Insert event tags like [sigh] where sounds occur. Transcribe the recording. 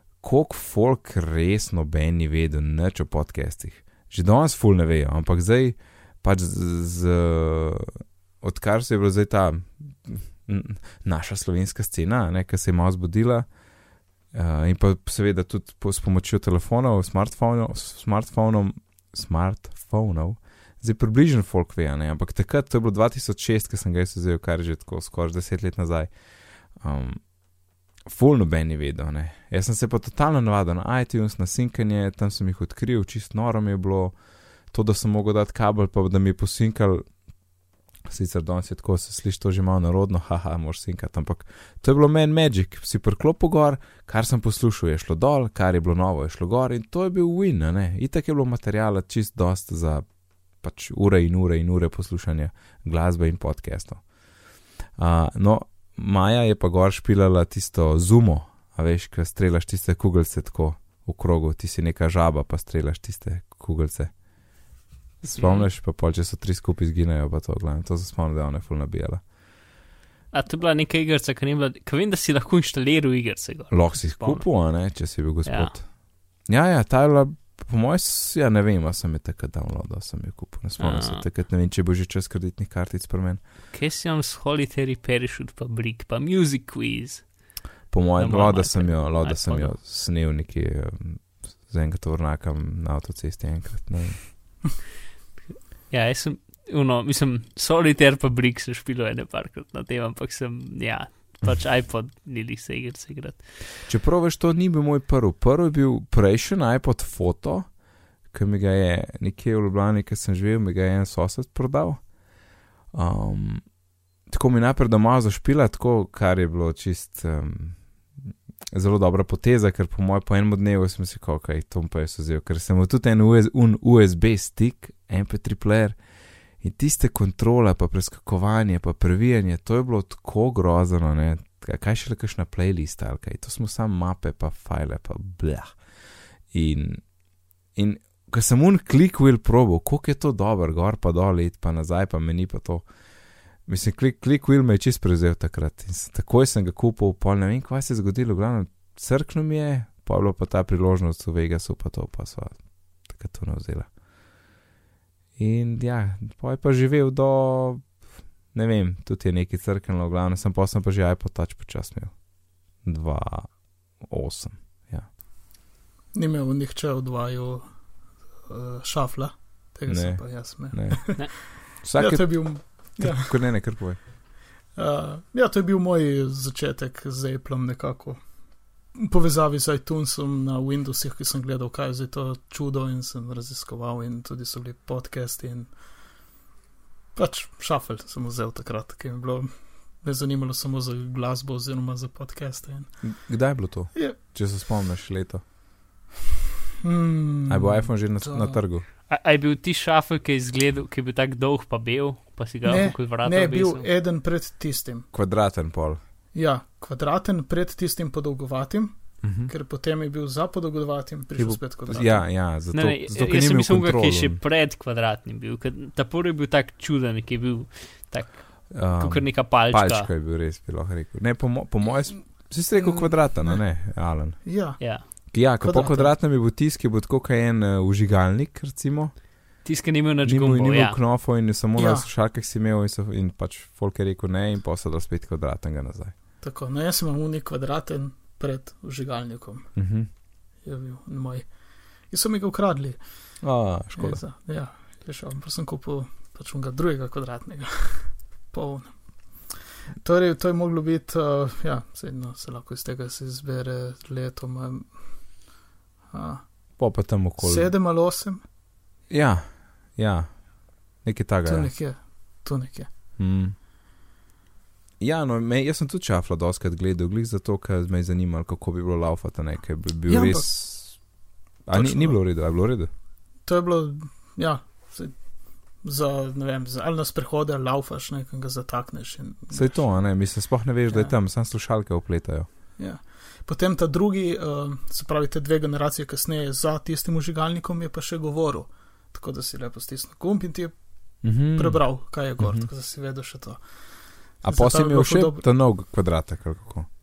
koliko folk res noben ni vedel, nič o podcastih. Že danes full ne vejo, ampak zdaj pač z, z odkar se je bila zdaj ta naša slovenska scena, ki se je malo zbudila. Uh, in pa seveda tudi po, s pomočjo telefonov, smartfonov, smartfonov, smartfonov, zdaj približno folk ve, ne, ampak takrat, to je bilo 2006, ko sem ga jaz vzel, kar je že tako skoraj 10 let nazaj. Um, Full noben je vedel, ne. Jaz sem se pa totalno navadil na iTunes, na sinkanje, tam sem jih odkril, čist noro mi je bilo, to, da sem mogel dati kabel, pa da mi je posinkal, sicer danes je tako, se sliši to že malo narodno, haha, moš sinkati, ampak to je bilo meni magic, si priklopil gor, kar sem poslušal, je šlo dol, kar je bilo novo, je šlo gor in to je bil win, ne. Itak je bilo materijala čist dost za pač ure in ure in ure poslušanja glasbe in podcastov. Uh, no, Maja je pa gor špilala tisto zumo, a veš, ki strelaš tiste kugelce tako v krogu, ti si neka žaba, pa strelaš tiste kugelce. Spomniš, pa pol, če so tri skupaj izginejo, pa to, glavno, to se spomnim, da je ona ful nabijala. A to je bila neka igrica, ki ni bila, ki vem, da si lahko inštaliral igrice. Lahko si Spomnim. skupil, a ne, če si bil gospod. Ja, ja, ta je bila, po mojem, ja, ne vem, a sem je takrat downloadal, sem jo kupil, ne spomnim se takrat, ne vem, če bo že čas kreditnih kartic pri meni. Kaj si imam s Solitary Parachute, pa Brick, pa Music Quiz. Po mojem, lo, da sem jo, lo, da sem jo snel nekje um, z enega tovornaka na avtocesti enkrat. Ne vem. [laughs] Ja, jaz sem uno, mislim, solitaire pa Brick se špilo ene parkrat na tem, ampak sem, ja, pač iPod nili se igr se igrati. Čeprav veš, to ni bil moj prvi. Prvi je bil prejšnji iPod foto, ki mi ga je nekje v Ljubljani, ki sem živel, mi ga je en sosed prodal. Um, tako mi najprej doma zašpila, tako kar je bilo čist. Um, Zelo dobra poteza, ker po mojem, po enem dnevu sem si rekel, okay, to pa je sozel, ker sem imel tudi en US, un USB stik, MP3 player in tiste kontrole, pa preskakovanje, pa previjanje, to je bilo tako grozno, ne, kaj še rečeš na playlist ali kaj, to smo samo mape, pa file, pa blah. In, in ko sem un klik will probo, koliko je to dobro, gor pa dol, id pa nazaj, pa meni pa to. Mislim, klik, klik will me je čist prevzel takrat in takoj sem ga kupil, pol ne vem, kaj se je zgodilo, glavno, crknil mi je, pa je bilo pa ta priložnost v Vegasu, pa to pa so takrat to ne vzela. In ja, pa je pa živel do, ne vem, tudi je neki crknilo, glavno, sem pa sem pa že iPod touch počas imel. 2.8. Ja. Ni imel nihče od vaju uh, šafla, tega Ne. sem pa jaz imel. Ne. Ne. Vsak Ja, je bil. Ja. tako, ne, ne, kar povej. Uh, ja, to je bil moj začetek z Appleom nekako. V povezavi z iTunesom na Windowsih, ki sem gledal, kaj je zdaj to čudo in sem raziskoval, in tudi so bili podcasti. In pač šafel sem vzel takrat, ki je bilo, me zanimalo samo za glasbo oziroma za podcaste. In, Kdaj je bilo to? Je. Če se spomniš leto. hmm, Ali bo iPhone že na, to- na trgu? A, a je bil ti šafel, ki je izgledal, ki je bil tako dolg, pa bel, pa si ga Ne, kot vrata Ne, bil obesil? eden pred tistim. Kvadraten pol. Ja, kvadraten pred tistim podolgovatim, Mhm. ker potem je bil za podolgovatim, Je prišel bil- spet kvadraten. Ja, ja, zato, Ne, ne, zato ker jaz sem mislil, da je kontrol. še pred kvadratnim bil, ker ta prvi je bil tak čuden, ki je bil tak, um, kot neka palčka. palčka je bil res, bi lahko rekel. Ne, po, mo, po mojem, si si rekel Mm, kvadraten, a ne. ne, Alan. Ja, Ja. Ja, po Kvadraten. kvadratnem je bil tisk, ki bo tako kot en uh, užigalnik, recimo. Tisti, ki ni imel nič Ni imel, ni gumbov, imel ja. knofov in samo Ja. na slušalkah si imel in, so, in pač folk je rekel ne in pa so dal spet kvadratnega nazaj. tako. No, jaz sem imel unik kvadraten pred vžigalnikom, Mhm. je bil moj. In so mi ga ukradli. A, škoda. Je za- Ja, je šel, pa sem kupil pač unga drugega kvadratnega. [laughs] Poln. Torej, to je moglo biti, uh, ja, sedno se lahko iz tega se izbere leto, ma, uh, Pa tam okoli. sedem ali osem, Ja, ja, nekaj tu takega. nekje, tu nekje. Mm. Ja, no, me, jaz sem tudi čafla doskrat gledal, glih zato, ker me je zanimalo, kako bi bilo laufati, nekaj bi bil Ja, ja, ampak- res. A ni, Točno. ni bilo v redu, a je bilo v redu? To je bilo, ja, za, ne vem, za, ali na sprehode, ali laufaš, nekaj ga zatakneš. In, Saj to, a ne, mislim, sploh ne veš, ja. da je Ja. tam, samo slušalke opletajo. Ja. Potem ta drugi, uh, se pravi, te dve generacije kasneje za tistim užigalnikom je pa še govoril. Tako da si lepo stisnil gumb in ti je Mhm. prebral, kaj je gor, Mhm. tako da si vedel še to. A pa si je imel še ta nov kvadratek, kako?